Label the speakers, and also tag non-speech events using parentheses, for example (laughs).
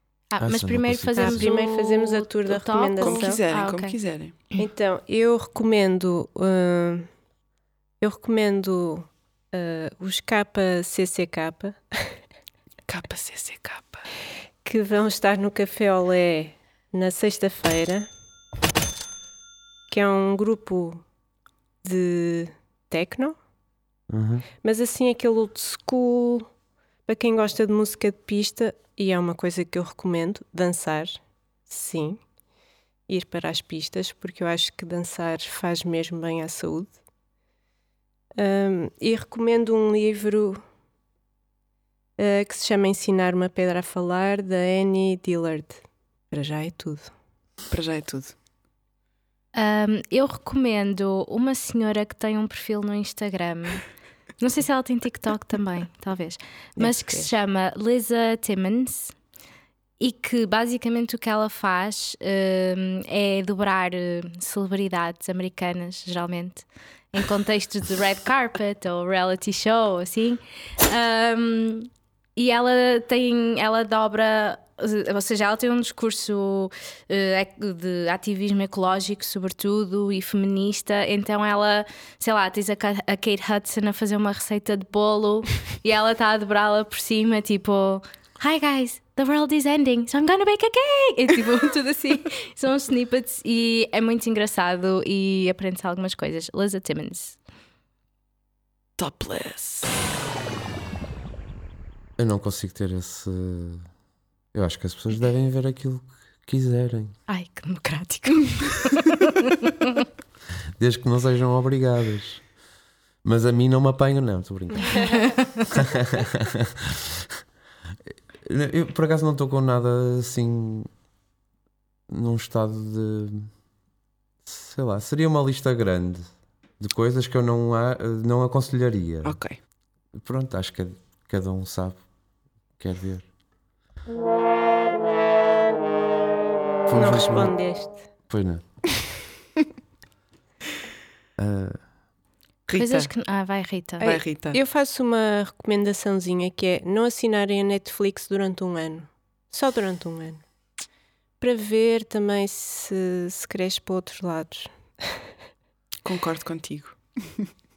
Speaker 1: Ah,
Speaker 2: Ah,
Speaker 1: mas primeiro fazemos,
Speaker 3: Ah, primeiro fazemos a tour da recomendação.
Speaker 4: Como quiserem,
Speaker 1: Ah,
Speaker 4: como
Speaker 1: ok.
Speaker 4: quiserem.
Speaker 3: Então, eu recomendo. ah, eu recomendo ah, os KCCK
Speaker 4: KCCK.
Speaker 3: que vão estar no Café Olé na sexta-feira, que é um grupo de techno,
Speaker 2: Uhum.
Speaker 3: mas assim aquele old school, para quem gosta de música de pista, e é uma coisa que eu recomendo, dançar, sim, ir para as pistas, porque eu acho que dançar faz mesmo bem à saúde. Ahm, e recomendo um livro ah, que se chama Ensinar uma Pedra a Falar, da Annie Dillard. Para já é tudo.
Speaker 4: Para já é tudo.
Speaker 1: Um, eu recomendo uma senhora que tem um perfil no Instagram. (laughs) Não sei se ela tem TikTok também, (laughs) talvez. Mas que se chama Lisa Timmons e que basicamente o que ela faz um, é dobrar uh, celebridades americanas, geralmente, em contextos de red carpet (laughs) ou reality show, assim. Um, e ela tem, ela dobra, ou seja, ela tem um discurso eh, de ativismo ecológico, sobretudo, e feminista. Então ela, sei lá, tens a, Ka- a Kate Hudson a fazer uma receita de bolo (laughs) e ela está a dobrá-la por cima, tipo. Hi guys, the world is ending, so I'm gonna bake a cake! É tipo, (laughs) tudo assim. São uns snippets e é muito engraçado e aprende-se algumas coisas. Liza Timmons.
Speaker 4: Topless.
Speaker 2: Eu não consigo ter esse. Eu acho que as pessoas devem ver aquilo que quiserem,
Speaker 1: Ai, que democrático.
Speaker 2: desde que não sejam obrigadas. Mas a mim não me apanham, não, estou brincando. (laughs) Eu por acaso não estou com nada assim num estado de sei lá, seria uma lista grande de coisas que eu não, a- não aconselharia.
Speaker 4: Ok.
Speaker 2: Pronto, acho que cada um sabe, quer ver. Vamos
Speaker 3: Não respondeste.
Speaker 2: Pois não. (laughs) Ah,
Speaker 4: Rita.
Speaker 1: Que. Ah, vai, Rita.
Speaker 4: Vai, Rita.
Speaker 3: Eu faço uma recomendaçãozinha que é não assinarem a Netflix durante um ano. Só durante um ano. Para ver também se, se cresce para outros lados. (laughs)
Speaker 4: Concordo contigo.